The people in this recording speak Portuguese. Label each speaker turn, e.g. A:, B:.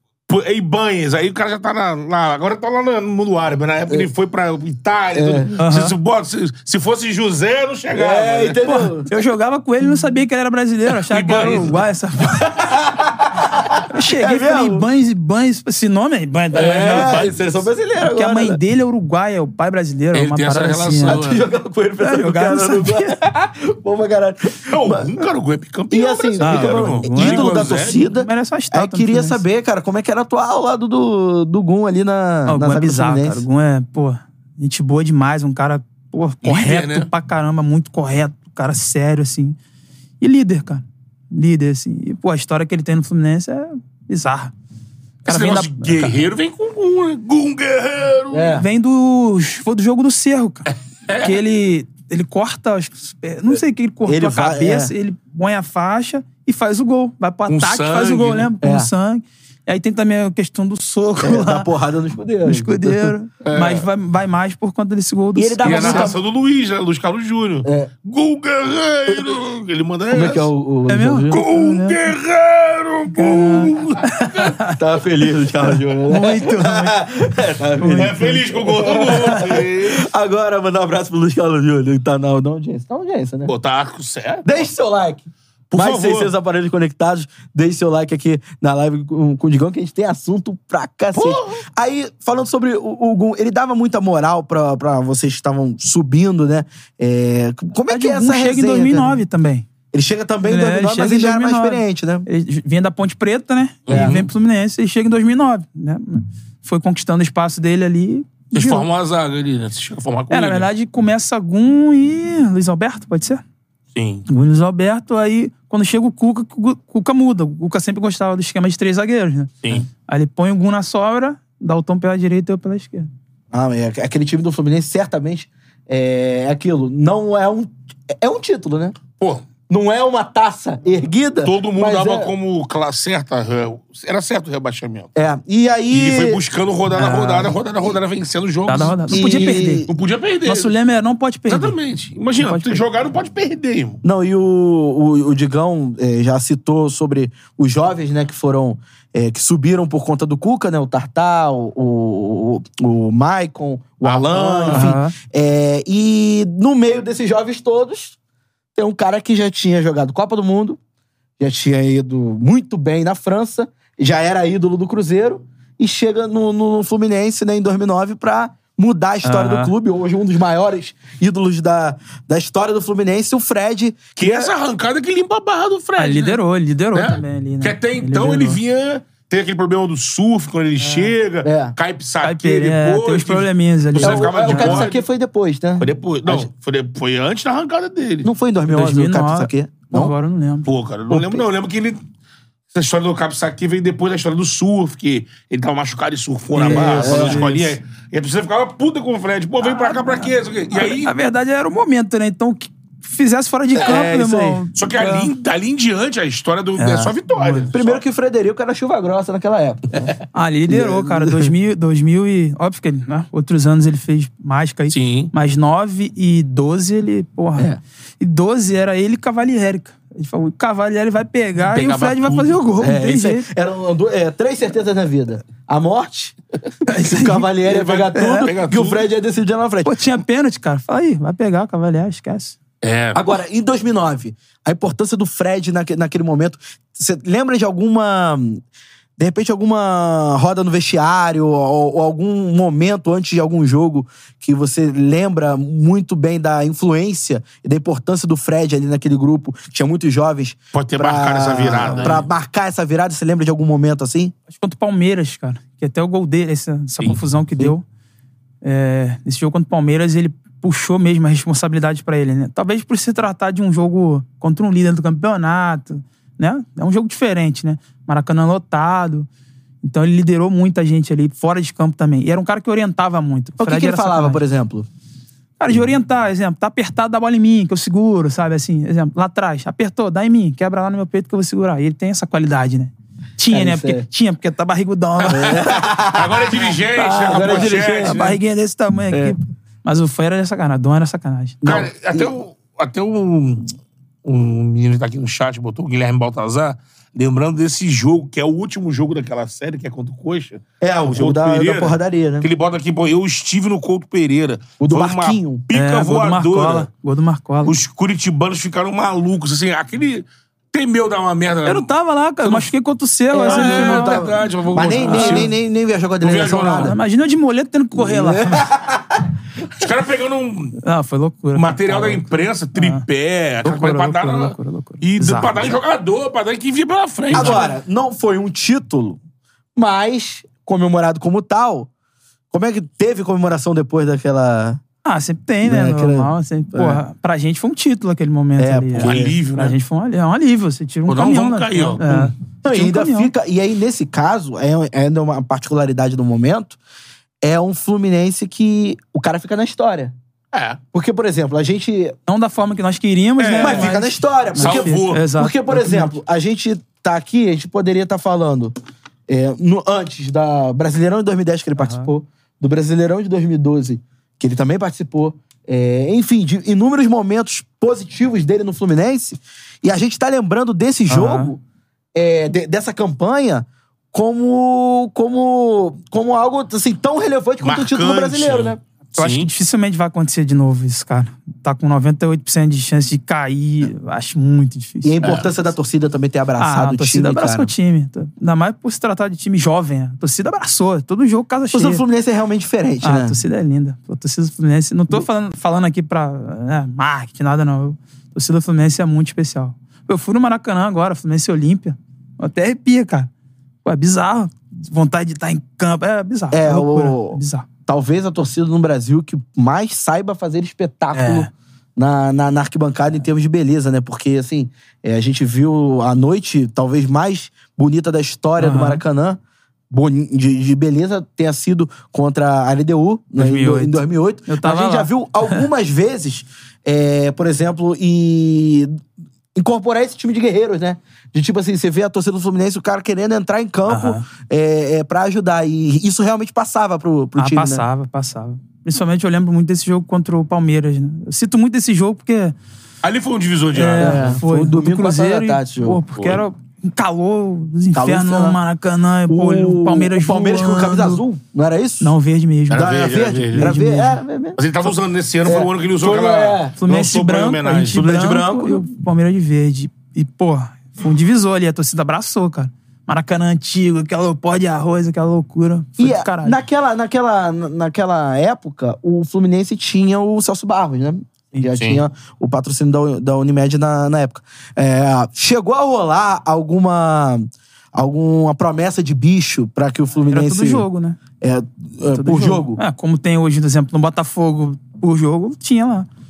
A: Pô, É. Ibanez, aí o cara já tá na, lá- agora tá lá no mundo árabe, na época ele foi pra Itália. tudo.
B: Aham.
A: Se, se bota- se- se fosse José, não chegava.
C: É,
A: né?
C: entendeu?
B: Eu jogava com ele e não sabia que ele era brasileiro. Achava que era
A: Ibanez.
B: uruguai, essa porra. Eu cheguei
C: É
B: e falei,
C: mesmo?
B: Ibanez, Ibanez. Esse nome é Ibanez. da
C: É, seleção brasileira
B: Porque
C: agora,
B: a mãe
C: né?
B: dele é uruguaia, o pai brasileiro.
A: Ele
B: uma
A: tem essa
B: parada
A: relação,
B: Assim,
A: né?
B: né?
C: Tu jogava com ele, pensando que o
B: jogar,
C: cara
B: não
C: era uruguaio. Bom pra caralho.
A: Não, um cara, o Gui é campeão.
C: então, E assim,
A: brasileiro,
B: Ah,
C: fica-
A: irmão.
B: é,
C: ídolo da
A: José,
C: torcida.
B: merece uma
C: Aí
B: estátua no
C: queria
B: Fluminense.
C: saber, cara, como é que era atuar ao lado do, do Gum ali na,
B: Ah, o
C: na
B: Gun é
C: zaga do
B: bizarro, cara. O
C: Fluminense.
B: Gun é, pô, gente boa demais. Um cara, pô, correto
A: né?
B: pra caramba, muito correto. Um cara sério, assim. E líder, cara. Líder, assim. E, pô, a história que ele tem no Fluminense é bizarra. O
A: Esse
B: cara vem, da,
A: negócio de guerreiro vem com Gum, né? Gum guerreiro.
C: É.
B: vem do, foi do jogo do Cerro, cara. Que ele, ele corta, acho que os pé- não sei o que, ele cortou
C: Ele
B: a
C: vai-
B: cabeça, ele põe a faixa e faz o gol. Vai pro
A: Com
B: ataque, faz
A: sangue,
B: o gol,
A: né?
B: lembra? Com
C: É.
B: sangue. E aí tem também a questão do soco
C: É,
B: lá.
C: da porrada no escudeiro.
B: no escudeiro. É.
A: É.
B: Mas vai, vai mais por conta desse gol do
C: E ele dá
A: E a
C: Tava muito-
A: narração do Luiz, né? Luiz Carlos Júnior.
C: É.
A: Gum guerreiro. Ele manda
C: Como é que é o... o
B: É mesmo?
C: Jorge?
A: Gum guerreiro, Gum.
C: Tava Tá feliz os caras jogando. né?
B: Muito,
C: Tava feliz.
A: É feliz com o gol do Lula.
C: Agora, mandar um abraço pro Luiz Carlos Júnior, que tá na, na audiência. Tá na audiência, né?
A: Botar arco certo.
C: Deixe seu like.
A: Por
C: Mais
A: favor.
C: 600 aparelhos conectados. Deixe seu like aqui na live com, com o Digão, que a gente tem assunto pra cacete. Aí, falando sobre o, o Gum, ele dava muita moral pra, pra vocês que estavam subindo, né? É, como é que é essa
B: um chega
C: resenha,
B: em 2009
C: cara?
B: também.
C: Ele chega também em
B: É, ele
C: 2009, mas
B: chega
C: ele
B: em
C: já era mais
B: 2009.
C: experiente, né?
B: Ele vinha da Ponte Preta, né?
A: É.
B: E vem pro Fluminense e chega em 2009, né? Foi conquistando o espaço dele ali.
A: Vocês
B: virou.
A: formam a zaga ali, né? Vocês chegam a formar com
B: É, na verdade, começa Gum e Luiz Alberto, pode ser?
A: Sim.
B: Gum e Luiz Alberto, aí quando chega o Cuca, o Gu- Cuca muda. O Cuca sempre gostava do esquema de três zagueiros, né?
A: Sim.
B: Aí ele põe o Gum na sobra, dá o tom pela direita e eu pela esquerda.
C: Ah, mas é- aquele time do Fluminense, certamente, é é aquilo. Não é um... É um título, né?
A: Pô,
C: Não é uma taça erguida.
A: todo mundo
C: mas
A: dava
C: é...
A: como cla- certa. re- Era certo o rebaixamento.
C: É, e Ah. aí...
A: E foi buscando rodada, rodada, rodada, rodada, vencendo jogos.
B: Dá na rodada. Não
C: E-
B: podia perder.
A: Não podia perder.
B: Nosso lema é não pode perder.
A: Exatamente. Imagina,
B: Não pode
A: tem que
B: perder.
A: jogar, não pode perder, irmão.
C: Não, e o, o, o Digão eh, já citou sobre os jovens, né, que foram. eh, que subiram por conta do Cuca, né? O Tartar, o, o, o o Maicon, o Alan, enfim.
B: Aham.
C: Eh, e no meio desses jovens todos, tem um cara que já tinha jogado Copa do Mundo, já tinha ido muito bem na França, já era ídolo do Cruzeiro, e chega no, no Fluminense, né, em 2009, pra mudar a história
B: Aham.
C: do clube. Hoje, um dos maiores ídolos da, da história do Fluminense, o Fred.
A: Que é essa arrancada que limpa a barra do Fred.
B: Ah,
A: né?
B: liderou, ele liderou
A: Né?
B: também ali, né?
A: Que até então ele,
B: liderou.
A: vinha. Tem aquele problema do surf quando ele chega,
C: É.
A: cai pro
B: Vai
A: saque
B: perder, é,
A: depois.
B: tem uns
A: que-
B: probleminhas ali.
A: Você
C: É, o-
A: ficava
C: é,
A: de
C: o Cato
A: bola.
C: Saque foi depois, né?
A: Foi depois. Não, foi, de- foi antes da arrancada dele.
C: Não foi em 2011 o Cato Saque?
B: Pô,
C: Não?
B: Agora eu não lembro.
A: Pô, cara, eu não lembro, não. Eu lembro que ele. Essa história do Capo Saki veio depois da história do surf, que ele tava machucado e surfou na
B: Isso,
A: barra, fazendo
B: isso.
A: escolinha. E a torcida ficava puta com o Fred. Pô, vem pra cá pra quê? Não sei o quê. E aí. É,
B: Na verdade, era o momento, né? Então, o que fizesse fora de campo, ah, meu
C: É, isso
B: irmão. É. Então,
A: Só que ali, dali em diante, a história do, é só vitória.
C: Primeiro que o Frederico era chuva grossa naquela época. né?
B: Ah, ele liderou, cara. 2000, 2000 e... Óbvio que ele, né? Outros anos ele fez mais que aí.
A: Sim.
B: Mas 9 e 12 ele... Porra. E 12 era ele e Cavalieri. cara. gente falou, o Cavalieri vai pegar e
A: Pegava
B: o Fred
A: tudo.
B: vai fazer o gol. não
C: É,
B: tem
C: isso aí.
B: jeito.
C: Eram du- é, três certezas na vida. A morte, que o Cavalieri ia pegar
A: É,
C: tudo,
A: pegar
C: que o
A: tudo.
C: Fred ia decidir lá na frente.
B: Pô, tinha pênalti, cara. Fala aí, vai pegar o Cavalieri, esquece.
A: É.
C: Agora, em 2009, a importância do Fred naque- naquele momento. Você lembra de alguma. De repente, alguma roda no vestiário, ou, ou algum momento antes de algum jogo que você lembra muito bem da influência e da importância do Fred ali naquele grupo, que tinha muitos jovens.
A: Pode ter marcado essa virada,
C: Pra
A: né?
C: marcar essa virada, você lembra de algum momento assim?
B: Acho que contra o Palmeiras, cara. Que até o gol dele, essa, essa
A: Sim,
B: confusão que deu. É, nesse jogo contra o Palmeiras, ele puxou mesmo a responsabilidade pra ele, né? Talvez por se tratar de um jogo contra um líder do campeonato, né? É um jogo diferente, né? Maracanã lotado. Então ele liderou muita gente ali, fora de campo também. E era um cara que orientava muito.
C: O que,
B: Fred
C: que ele
B: era
C: falava,
B: sacanagem.
C: por exemplo?
B: Cara, de orientar, exemplo, tá apertado, dá bola em mim, que eu seguro, sabe? Assim, exemplo, lá atrás, apertou, dá em mim, quebra lá no meu peito que eu vou segurar. E ele tem essa qualidade, né? Tinha,
C: É,
B: né?
C: isso
B: Porque,
C: é.
B: Tinha, porque tá barrigudão.
A: Agora é dirigente,
B: Ah,
A: agora é
B: pô,
A: dirigente.
B: A
A: né?
B: barriguinha desse tamanho aqui. Mas o fã era sacanagem, o Dom era sacanagem.
A: Cara, até o, até o, um menino que tá aqui no chat botou o Guilherme Baltazar, lembrando desse jogo, que é o último jogo daquela série, que é contra o Coxa.
C: É, o jogo
A: Couto
C: da, da
A: Pereira,
C: porradaria, né?
A: Que ele bota aqui, pô, eu estive no Couto Pereira.
C: O do
A: Foi uma
C: Marquinho.
A: Pica
B: É, gol do
A: voadora.
B: Marcola. Gol do Marcola.
A: Os curitibanos ficaram malucos, assim, aquele temeu dar uma merda.
B: Eu não tá- tava lá, cara. Eu machuquei contra o seu.
C: Ah,
B: essa
C: é,
B: não
C: não tava.
A: verdade, eu vou
C: Mas nem,
A: mostrar.
C: nem, nem, nem, nem viajou com a
A: viajou,
C: delegação,
A: não.
C: nada.
B: Imagina eu de muleta tendo que correr lá.
A: É. Os caras pegando um
B: Não, foi loucura.
A: material
B: né?
A: da
B: Ah.
A: imprensa, tripé, aquela
B: Loucura,
A: coisa pra dar.
B: loucura,
A: na-
B: loucura, loucura.
A: E
B: Bizarro.
A: pra dar em jogador, pra dar em quem vinha pela frente.
C: Agora, não foi um título, mas comemorado como tal. Como é que teve comemoração depois daquela.
B: Ah, sempre tem, né?
C: Né, aquela-
B: Normal, sempre. Porra, pra gente foi um título aquele momento
C: É,
B: ali.
C: pô,
A: Um alívio,
B: pra
A: né?
B: gente foi um alívio. É um alívio. Você tira um
A: Pô, não,
B: caminhão.
A: vamos
B: né?
A: cair, ó.
B: É.
C: Não, e
B: Tira um
C: ainda
B: caminhão.
C: fica. E aí, nesse caso, é, é ainda uma particularidade do momento. É um Fluminense que o cara fica na história.
A: É.
C: Porque, por exemplo, a gente.
B: Não da forma que nós queríamos, né?
C: mas fica na história.
B: mas
C: Porque,
A: Salvou.
B: fica, exato.
C: Porque, por
B: Exatamente.
C: exemplo, a gente tá aqui, a gente poderia estar falando é, no- antes da Brasileirão de 2010 que ele participou, do Brasileirão de 2012 que ele também participou, é, enfim, de inúmeros momentos positivos dele no Fluminense, e a gente tá lembrando desse jogo, é, de- dessa campanha, como, como, como algo assim, tão relevante quanto o título
A: Marcante.
C: brasileiro, né?
B: Eu acho que
A: Sim.
B: dificilmente vai acontecer de novo isso, cara. Tá com 98% de chance de cair. eu Acho muito
C: E
B: difícil.
C: a importância da torcida também ter
B: É. Ah,
C: abraçado
B: a
C: o
B: torcida
C: time,
B: abraçou
C: cara.
B: o time. Ainda mais por se tratar de time jovem. né? A torcida abraçou. Todo jogo
C: A
B: casa
C: torcida do
B: cheia.
C: Fluminense é realmente diferente,
B: Ah,
C: né?
B: a torcida é linda. Pô, A torcida do Fluminense. Não tô falando, falando aqui pra né, marketing, nada não. Eu- A torcida do Fluminense é muito especial. Pô, Eu fui no Maracanã agora, Fluminense e Olímpia. Eu até arrepia, cara. Pô, é bizarro. Vontade de estar em campo. É bizarro.
C: É,
B: É, loucura.
C: o-
B: É bizarro.
C: talvez a torcida no Brasil que mais saiba fazer espetáculo
B: É.
C: na, na, na arquibancada em termos de beleza, né? Porque, assim, é, a gente viu a noite talvez mais bonita da história do
B: Aham.
C: Maracanã. boni- De, de beleza tenha sido contra a LDU né, em do- em
B: 2008.
C: 2008.
B: Eu tava
C: a gente já
B: lá.
C: viu algumas vezes, é, por exemplo, e incorporar esse time de guerreiros, né? De tipo assim, você vê a torcida do Fluminense, o cara querendo entrar em campo
B: Aham.
C: é, é, para ajudar. E isso realmente passava pro, pro
B: ah,
C: time, né?
B: passava, passava. Principalmente eu lembro muito desse jogo contra o Palmeiras, né? Eu cito muito esse jogo porque
A: Ali foi um divisor de água.
B: é,
C: É, foi
B: foi, do
C: domingo, quatro horas da
B: Cruzeiro e,
C: tarde esse jogo.
B: pô, porque
A: Foi.
B: era um calor
C: Calor
B: dos infernos
C: infernal.
B: no Maracanã, e, pô, o Palmeiras
C: o Palmeiras com
B: voando.
C: camisa azul, não era isso?
B: Não, verde mesmo.
A: Era
C: Da-
A: verde,
C: era verde. Era verde, era verde.
A: Mas ele tava usando nesse ano, foi o ano que ele usou
C: Foi,
A: aquela.
C: é.
B: Fluminense
A: lançou pra
B: branco, a gente
A: Fluminense
B: branco, e o Palmeiras de verde. E, pô, foi um divisor ali, a torcida abraçou, cara. Maracanã antigo, aquela pó de arroz, aquela loucura. Foi
C: E
B: do caralho.
C: naquela, naquela, na- naquela época, o Fluminense tinha o Celso Barros, né? Já
A: Sim.
C: tinha o patrocínio da, U- da Unimed na, na época. É, chegou a rolar alguma, alguma promessa de bicho pra que o
B: Era
C: Fluminense.
B: tudo jogo, né?
C: É, é,
B: Tudo
C: por jogo.
B: É, como tem hoje, por exemplo, no Botafogo, por jogo, tinha lá.